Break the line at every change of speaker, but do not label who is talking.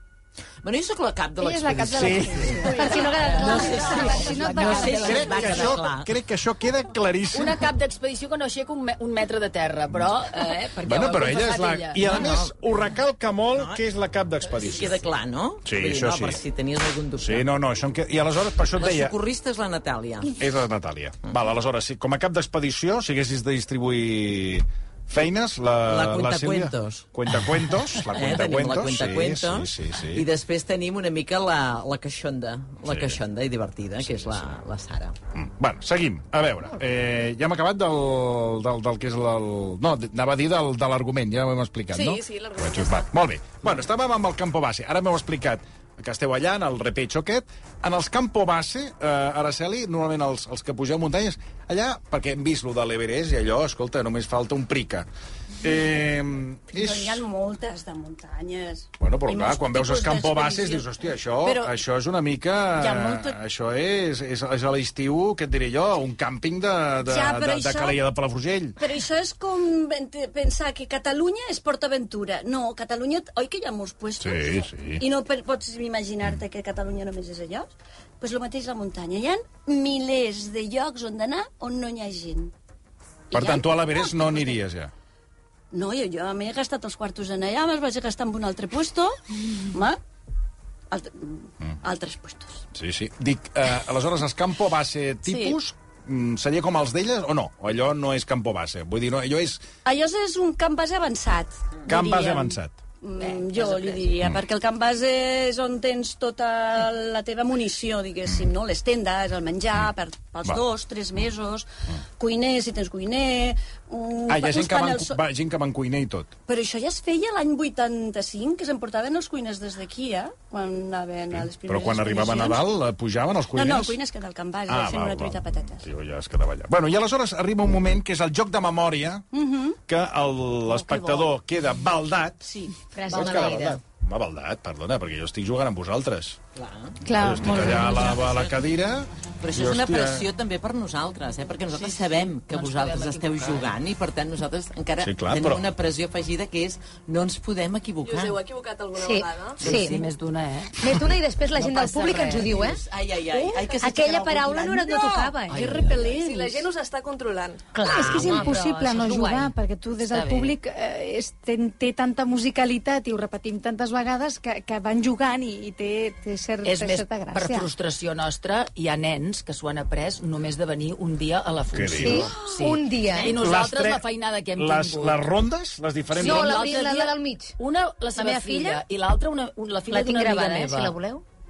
Bueno, jo sóc la cap de
Ella és la cap de
l'expedició.
la Per si no queda... No sé si... no et va
No
quedar
sé
clar.
si
Crec
va
que,
quedar
això,
clar.
crec que això queda claríssim.
Una cap d'expedició que no aixeca un, me un metre de terra, però... Eh, perquè
Bueno,
ho ha
però ella és
confessat
la...
ella.
I a més, ho recalca molt
No.
que és la cap d'expedició.
Queda clar, no?
Sí,
Vull dir,
això
no,
sí.
Per si tenies algun dubte.
Sí, no, no, això em queda... I aleshores, per això et
La
deia...
socorrista és la Natàlia.
És la Natàlia. Val, aleshores, si com a cap d'expedició, si haguessis de distribuir feines, la,
La
Sílvia-
cuentacuentos.
Cuentacuentos, la
Eh, tenim la
cuentacuentos.
cuenta cuentos,
sí, sí, sí, sí.
i després tenim una mica la, la caixonda, la
Sí.
caixonda i divertida, que és la, la Sara.
Mm. Bueno, seguim. A veure, eh, ja hem acabat del, del, del que és el... No, anava a dir del, de l'argument, ja ho hem explicat,
Sí,
no?
sí, l'argument
ja està. Molt bé. Bueno, estàvem amb el campo base. Ara m'heu explicat que esteu allà, en el repecho aquest. En els campo base, eh, Araceli, normalment els, els que pugeu muntanyes, allà, perquè hem vist lo de l'Everest i allò, escolta, només falta un prica. Eh,
Però
és...
n'hi ha moltes de muntanyes.
Bueno, però
I
clar,
molts
quan veus
tipus
els campo bases
d'expedició.
dius, hòstia, això, però...
Però
això és una mica...
Hi ha molta-
Això és, és, és a l'estiu, què et diré jo, un càmping de, de,
Ja,
ja, de,
però
de
això-
Calella de Palafrugell.
Però això és com ent- pensar que Catalunya és PortAventura. No, Catalunya... Oi que hi ha molts puestos?
Sí, sí.
I no per- pots imaginar-te que Catalunya només és a llocs? Doncs pues el mateix la muntanya. Hi ha milers de llocs on anar on no hi ha gent. I
Per
hi ha
tant, tu a l'Everest
molts
no
tipus de-
aniries ja.
No, jo, jo m'he gastat els quartos en allà, me'ls vaig gastar en un altre puesto,
Mm.
home, alt altres puestos.
Sí, sí. Dic, eh, aleshores, els campo base tipus sí. seria com els d'elles o no? O allò no és campo base? Vull dir, no, allò és
Allò és un camp base avançat,
camp base
diríem.
avançat.
Mm, jo li diria, perquè el camp base és on tens tota la teva munició, diguéssim, no? Les tendes, el menjar, per, pels
Mm. Va. Mm.
dos, tres mesos, cuiner, si tens cuiner... Un,
Ah, hi ha gent
uns
que, van,
panels-
va, gent que van cuiner i tot.
Però això ja es feia l'any 85, que s'emportaven els cuiners des d'aquí, eh? Quan anaven a les primeres
Però quan arribava
expedicions.
Nadal eh, pujaven els cuiners?
No, no, el cuiner es queda al camp base fent una truita de patates.
Ah, Diu, ja es quedava allà. Bueno, i aleshores arriba un moment que és el joc de memòria que el- l'espectador queda baldat.
Sí.
Frase
Vols
de
quedar
la vida.
baldat? Home, baldat, perdona, perquè jo estic jugant amb vosaltres.
Clar,
jo estic
molt bé.
allà a la, a la cadira...
Però això
i,
és una
hòstia,
pressió també per nosaltres, eh? perquè nosaltres sabem que vosaltres esteu jugant i, per tant, nosaltres encara
Sí, clar,
tenim
però-
una pressió afegida que és no ens podem
I us
equivocar.
Ah.
heu equivocat alguna
Sí,
vegada?
sí.
Sí, més d'una, eh?
Més d'una i després la gent del
passa
públic
res.
ens ho diu, eh?
Ai, ai, ai. ai que s'aixecarà
Aquella
algú
paraula no,
mirant.
era- no tocava,
Ai,
eh?
Que
ai, ai.
repel·lent.
Si la gent us està controlant.
Clar,
És que és
home,
impossible
però
no
això és lo guai.
jugar, perquè tu des
Està
del
bé.
públic eh, és, té, té tanta musicalitat i ho repetim tantes vegades que, que van jugant i, i té, té cert,
és més
certa
per
gràcia.
frustració nostra, hi ha nens que s'ho han après només de venir un dia a la
Què
funció.
dius?
Un dia. eh?
I nosaltres
tre-
la feinada que hem
les,
tingut.
Les rondes? Les diferents
No,
rondes?
la,
L'altre
la,
dia-
la del mig.
Una, la seva
meva
filla,
filla.
i l'altra, una, un- la filla
La tinc
d'una amiga
gravada, eh,
meva.
si la voleu.